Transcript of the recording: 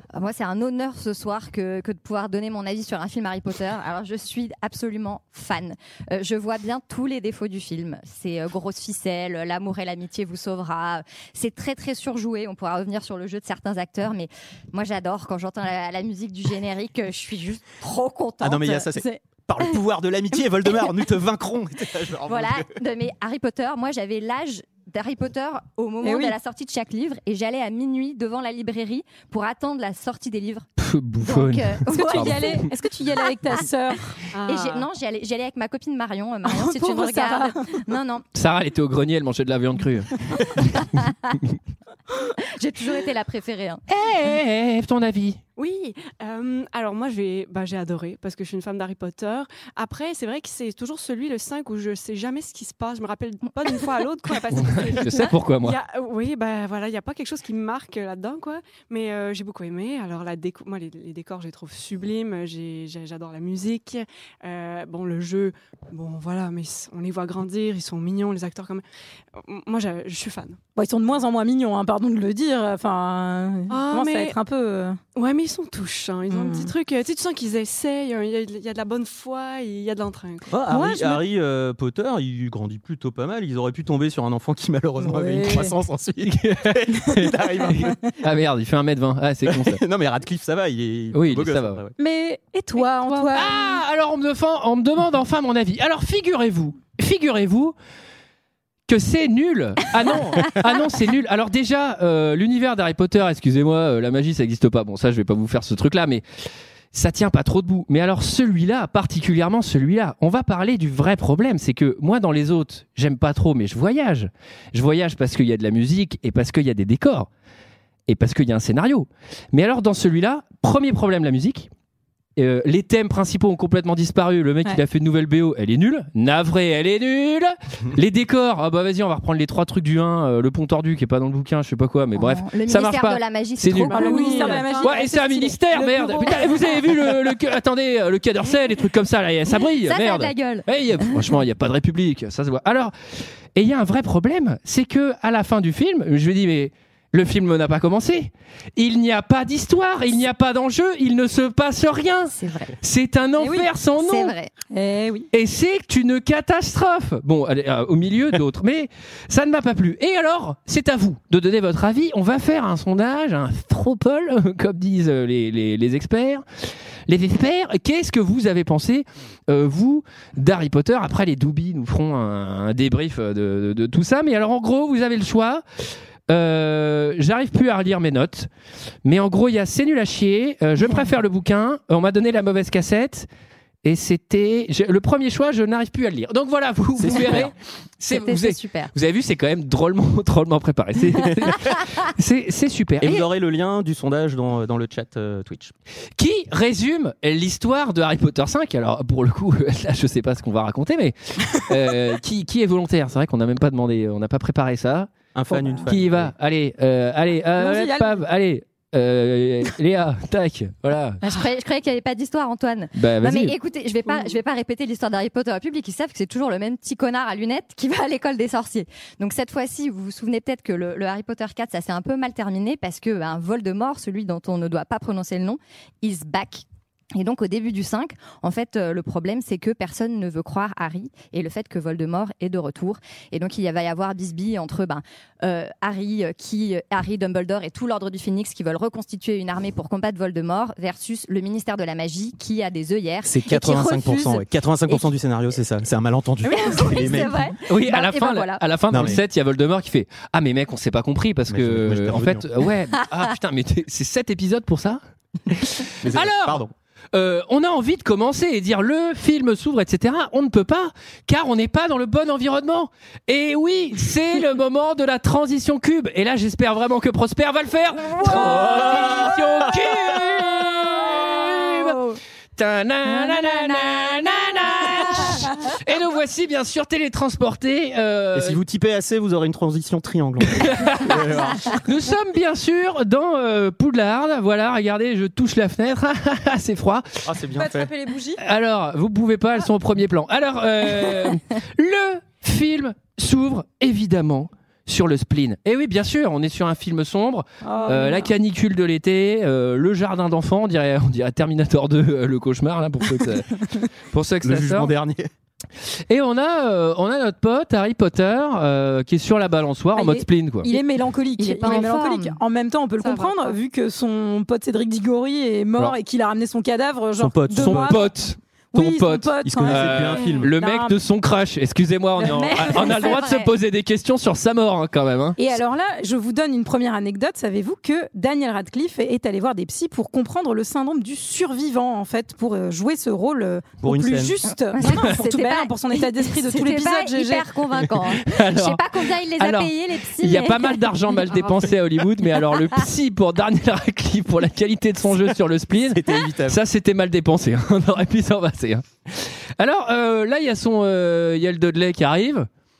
Ah, Moi, c'est un honneur ce soir que, que de pouvoir donner mon avis sur un film Harry Potter. Alors, je suis absolument fan. Euh, je vois bien tous les défauts du film. C'est euh, grosse ficelle, l'amour et l'amitié vous sauvera. C'est très, très surjoué. On pourra revenir sur le jeu de certains acteurs, mais moi, j'adore. Quand j'entends la, la musique du générique, euh, je suis juste trop contente. Ah non mais il y a ça, c'est par le pouvoir de l'amitié, Voldemort, nous te vaincrons. J'étais là, genre, mon Voilà, Dieu. de- mais Harry Potter, moi j'avais l'âge d'Harry Potter au moment Eh oui. de la sortie de chaque livre et j'allais à minuit devant la librairie pour attendre la sortie des livres. bouffonne. Donc, euh, Est-ce que, tu Pardon. y allais, est-ce que tu y allais avec ta sœur Et j'ai- non, j'y allais, j'y allais avec ma copine Marion. Euh, Marion, Oh, si tu me pauvre regardes. Non, non, Sarah, elle était au grenier, elle mangeait de la viande crue. j'ai toujours été la préférée. hein. Eh, eh, eh, ton avis Oui, euh, alors moi je vais- bah, j'ai adoré parce que je suis une femme d'Harry Potter. Après, c'est vrai que c'est toujours celui, le 5, où je sais jamais ce qui se passe. Je me rappelle pas d'une fois à l'autre. Quoi, parce que- Je sais pourquoi, moi. Il y a- oui, bah, voilà, il n'y a pas quelque chose qui me marque euh, là-dedans. quoi. Mais euh, j'ai beaucoup aimé. Alors, la déco- moi, les, les décors, je les trouve sublimes. J'ai- j'ai- J'adore la musique. Euh, bon, le jeu, bon, voilà, mais c- on les voit grandir. Ils sont mignons, les acteurs. Comme... Moi, j'a- je suis fan. Bon, ils sont de moins en moins mignons, hein, pardon de le dire. Enfin, ils Ah, commencent à mais- être un peu. euh, Ouais, mais ils sont hein, touchants. Ils ont un Hmm. petit truc. euh, Tu sais, tu sens qu'ils essayent. euh, Il y, a- il y a de la bonne foi. Il y a de l'entrain. quoi. Ah, Harry, Harry, euh, Potter, il grandit plutôt pas mal. Ils auraient pu tomber sur un enfant qui malheureusement avait Ouais. une croissance ensuite. Il arrive un peu. Ah merde, il fait 1m20. Ah, c'est con ça. non mais Radcliffe ça va, il est Oui, beau ça gosse, va, après, ouais. Mais et toi, Antoine Ah, alors on me, défend- on me demande enfin mon avis. Alors figurez-vous, figurez-vous que c'est nul. Ah non, ah non, c'est nul. Alors déjà, euh, l'univers d'Harry Potter, excusez-moi, euh, la magie ça n'existe pas. Bon, ça je vais pas vous faire ce truc-là, mais ça tient pas trop debout. Mais alors celui-là, particulièrement celui-là, on va parler du vrai problème, c'est que moi dans les autres, j'aime pas trop, mais je voyage. Je voyage parce qu'il y a de la musique et parce qu'il y a des décors et parce qu'il y a un scénario. Mais alors dans celui-là, premier problème, la musique. Euh, les thèmes principaux ont complètement disparu. Le mec, Ouais. il a fait une nouvelle BO, elle est nulle. Navré, elle est nulle. les décors, ah bah vas-y, on va reprendre les trois trucs du 1, euh, le pont tordu qui est pas dans le bouquin, je sais pas quoi, mais bref. Oh, le ça marche ministère pas. de la magie, c'est nul. trop Ah, bah le cool. ministère de la magie, Ouais, et c'est c'est un stylé. ministère, Le merde. bureau. Putain, et vous avez vu le, le que- attendez, euh, le Quai d'Orsay, les trucs comme ça, là, ça brille. Ça, ça a de merde. la gueule. Hey, euh, franchement, il n'y a pas de république, ça se voit. Alors, et il y a un vrai problème, c'est que à la fin du film, je me dis, mais le film n'a pas commencé. Il n'y a pas d'histoire, il n'y a pas d'enjeu, il ne se passe rien. C'est vrai. C'est un enfer sans nom. C'est vrai. Eh oui. Et c'est une catastrophe. Bon, allez, euh, au milieu d'autres, mais ça ne m'a pas plu. Et alors, c'est à vous de donner votre avis. On va faire un sondage, un tropol, comme disent euh, les, les- les experts. Les experts, qu'est-ce que vous avez pensé, euh, vous, d'Harry Potter Après, les doubis nous feront un, un débrief euh, de, de- de tout ça. Mais alors, en gros, vous avez le choix. Euh, J'arrive plus à relire mes notes, mais en gros, il y a C'est nul à chier. euh, je préfère le bouquin. On m'a donné la mauvaise cassette. Et c'était je- le premier choix, je n'arrive plus à le lire. Donc voilà, vous, vous C'est super. verrez. C'est C'était- vous avez- c'est super. Vous avez vu, c'est quand même drôlement, drôlement préparé. C'est- C'est c'est super. Et Et vous aurez le lien du sondage dans, dans le chat euh, Twitch. qui résume l'histoire de Harry Potter 5 Alors pour le coup, là, je sais pas ce qu'on va raconter, mais euh, qui, qui est volontaire C'est vrai qu'on n'a même pas demandé, on n'a pas préparé ça. Un fan, une fan. Qui y va Allez, euh, allez, euh, Allons-y, Pav, allez, euh, Léa, tac, voilà. Ah, Je croyais, je croyais qu'il n'y avait pas d'histoire, Antoine. Bah, non, mais vas-y. écoutez, je vais pas, je vais pas répéter l'histoire d'Harry Potter au public. Ils savent que c'est toujours le même petit connard à lunettes qui va à l'école des sorciers. Donc cette fois-ci, vous vous souvenez peut-être que le, le Harry Potter 4, ça s'est un peu mal terminé parce que bah, un Voldemort, celui dont on ne doit pas prononcer le nom, is back. Et donc au début du 5, en fait, euh, le problème c'est que personne ne veut croire Harry et le fait que Voldemort est de retour. Et donc il y va y avoir bisbille entre ben, euh, Harry, euh, qui, euh, Harry Dumbledore et tout l'ordre du Phoenix qui veulent reconstituer une armée pour combattre Voldemort versus le ministère de la magie qui a des œillères. C'est et qui refuse- 85%. ouais. 85% du scénario, c'est ça. C'est un malentendu. oui, Les c'est mecs. vrai. Oui, Bah, à, la et fin, ben la- voilà. à la fin, dans Non, le mais- set, il y a Voldemort qui fait Ah, mais mec, on s'est pas compris parce que, je l'ai en revenu, fait, hein. ouais, ah putain, mais t'es- c'est 7 épisodes pour ça Mais- Alors, Pardon. euh, on a envie de commencer et dire le film s'ouvre, etc. On ne peut pas, car on n'est pas dans le bon environnement. Et oui, c'est le moment de la transition cube. Et là, j'espère vraiment que Prosper va le faire. Transition cube Ta-na-na-na-na-na-na. Et nous voici bien sûr télétransportés. euh, Et si vous typez assez, vous aurez une transition triangle. nous sommes bien sûr dans euh, Poudlard. Voilà, regardez, je touche la fenêtre. c'est froid. Ah, c'est bien Pas fait. attraper les bougies Alors, vous pouvez pas, elles sont au premier plan. Alors, euh, le film s'ouvre évidemment sur le spleen. Et oui, bien sûr, on est sur un film sombre. Oh, Euh, la canicule de l'été, euh, le jardin d'enfants, on dirait, on dirait Terminator 2, euh, le cauchemar, là, pour ceux que ça, pour ceux que Le ça jugement sort. dernier. Et on a, euh, on a notre pote Harry Potter euh, qui est sur la balançoire Ah, en il mode est- spleen, quoi. Il est mélancolique. Il est pas en mélancolique. forme. En même temps, on peut le Ça va comprendre, pas. vu que son pote Cédric Diggory est mort Alors. et qu'il a ramené son cadavre. Genre Son pote, deux son mois. pote. Oui, Ton son pote. pote, Ils se connaissaient ouais. depuis un film. Le Non, mec mais- de son crash. Excusez-moi, on, Le est en- mec, on a c'est le droit de se vrai. poser des questions sur sa mort hein, quand même. hein. Et euh, alors là, je vous donne une première anecdote. Savez-vous que Daniel Radcliffe est allé voir des psys pour comprendre le syndrome du survivant, en fait, pour euh, jouer ce rôle euh, Pour au une plus scène. juste, Ouais, Non, non, pour, c'était tout bien, pas- pour son état d'esprit de tout c'était l'épisode. pas GG. hyper convaincant. hein. Je sais Alors- pas combien il les a Alors, payés, les psys. Il y a mais- pas mal d'argent mal dépensé à Hollywood, mais alors le psy pour Daniel Radcliffe, pour la qualité de son jeu sur le spleen, ça c'était mal dépensé. hein. On aurait pu s'en passer. hein. Alors euh, là, il y a son, euh, il y a le Dudley qui arrive,